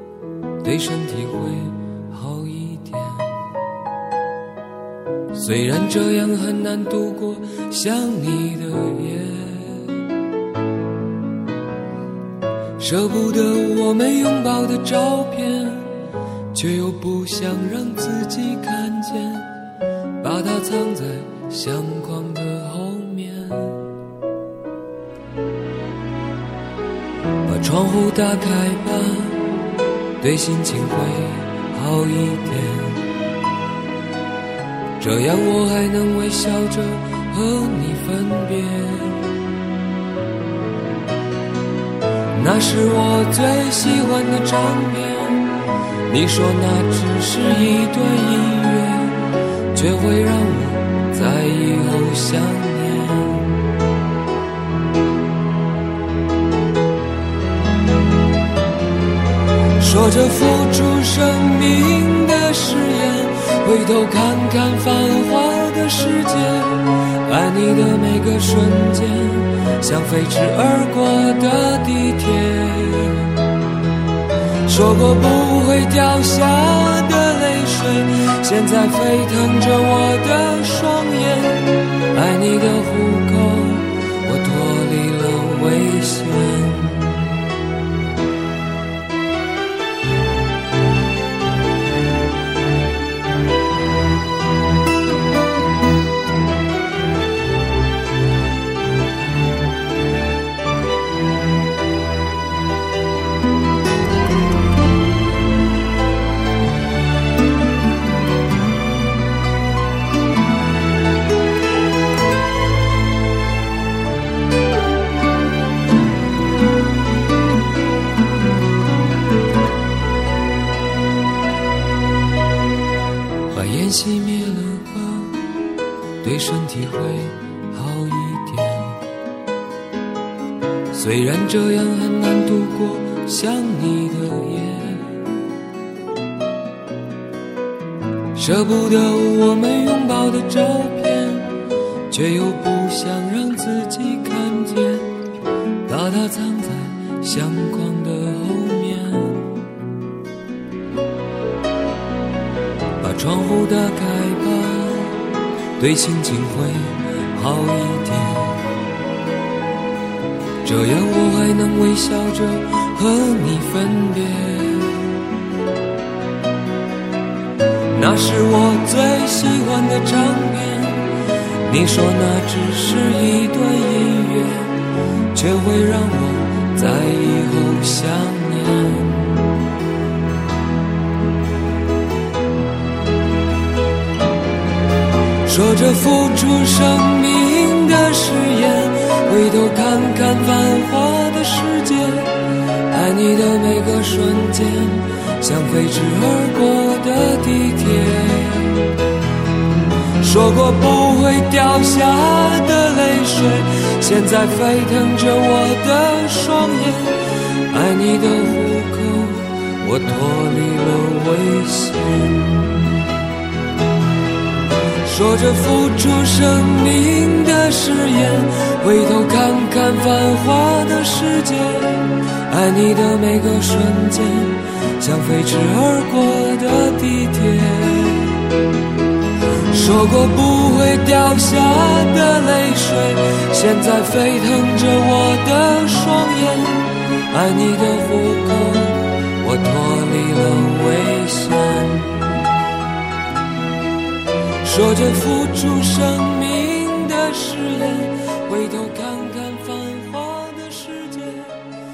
对身体会好一点。虽然这样很难度过想你的夜，舍不得我们拥抱的照片，却又不想让自己看见，把它藏在相框的后面。把窗户打开吧，对心情会好一点。这样我还能微笑着和你分别。那是我最喜欢的唱片，你说那只是一段音乐，却会让我在以后想念。说着付出生命的誓言，回头看看繁华的世界，爱你的每个瞬间，像飞驰而过的地铁。说过不会掉下的泪水，现在沸腾着我的双眼。爱你的虎口，我脱离了危险。把烟熄灭了吧，对身体会好一点。虽然这样很难度过想你的夜，舍不得我们拥抱的照片，却又不想让自己看见，把它藏在相框的后面。把窗户打开吧，对心情会好一点。这样我还能微笑着和你分别。那是我最喜欢的唱片，你说那只是一段音乐，却会让我在以后想念。说着付出生命的誓言，回头看看繁华的世界，爱你的每个瞬间，像飞驰而过的地铁。说过不会掉下的泪水，现在沸腾着我的双眼。爱你的虎口，我脱离了危险。说着付出生命的誓言，回头看看繁华的世界，爱你的每个瞬间，像飞驰而过的地铁。说过不会掉下的泪水，现在沸腾着我的双眼，爱你的虎口，我脱离了危险。说着付出生命的誓言，回头看看繁华的世界，